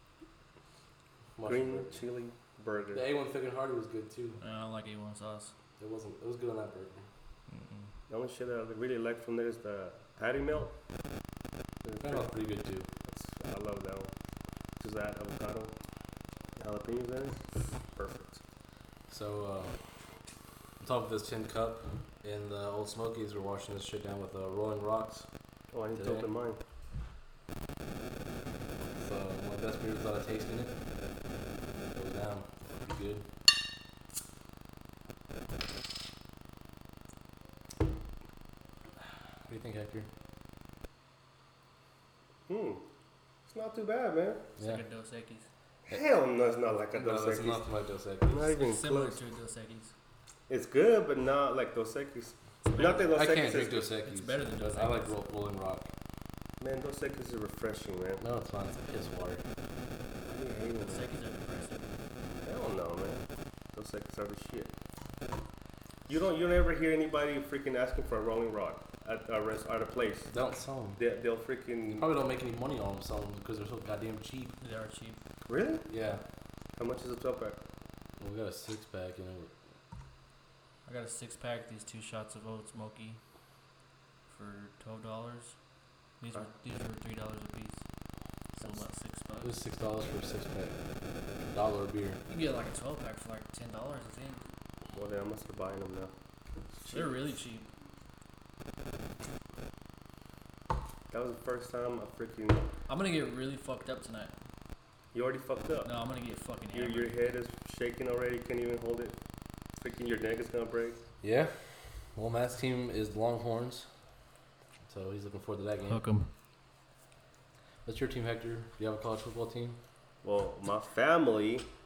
Mushroom Green burger. chili burger. The A1 Thick and Hearty was good too. I don't like A1 sauce. It wasn't. It was good on that burger. Mm-mm. The only shit that I really like from there is the patty melt. They're That pretty- was pretty good too. that's- I love that one. Just that avocado, jalapenos in it. Perfect. So, uh, on top of this tin cup in the Old Smokies, we're washing this shit down with uh, Rolling Rocks. Oh, I need to Today. open mine. It's uh, one of the best beers that I taste in it. Goes down. Pretty good. What do you think, Hector? Hmm. It's not too bad, man. It's like a Dos Equis. Hell no, it's not like a No, Dos it's Equis. nothing like Dos Equis. Not even It's similar close. to a Dos Equis. It's good, but not like Dos Equis. It's Not that Dos I Equis can't is drink Dos Equis. It's better than Dos but I like Equis. Ro- Rolling Rock. Man, Dos Equis is refreshing, man. No, it's fine. It's piss water. I hate it. Dos Equis are depressing. Hell no, man. Those seconds are the shit. You don't, you never hear anybody freaking asking for a Rolling Rock at a rest at a place. Don't sell them. They, they'll You freaking probably don't make any money on them selling them because they're so goddamn cheap. They are cheap. really. Yeah. How much is a twelve pack? Well, we got a six pack and it, I got a six pack, these two shots of Old Smoky for twelve dollars. These were these were three dollars a piece. So about six it bucks. was six dollars for a six pack. Dollar a beer. You can get like a twelve pack for like ten dollars I think. Well, then I must be buying them now. They're really cheap. That was the first time I freaking. I'm gonna get really fucked up tonight. You already fucked up. No, I'm gonna get fucking Your hammered. your head is shaking already. You can't even hold it. Freaking your neck is gonna break. Yeah. Well, Matt's team is the Longhorns. So he's looking forward to that game. Hook 'em. That's your team, Hector. Do you have a college football team? Well, my family.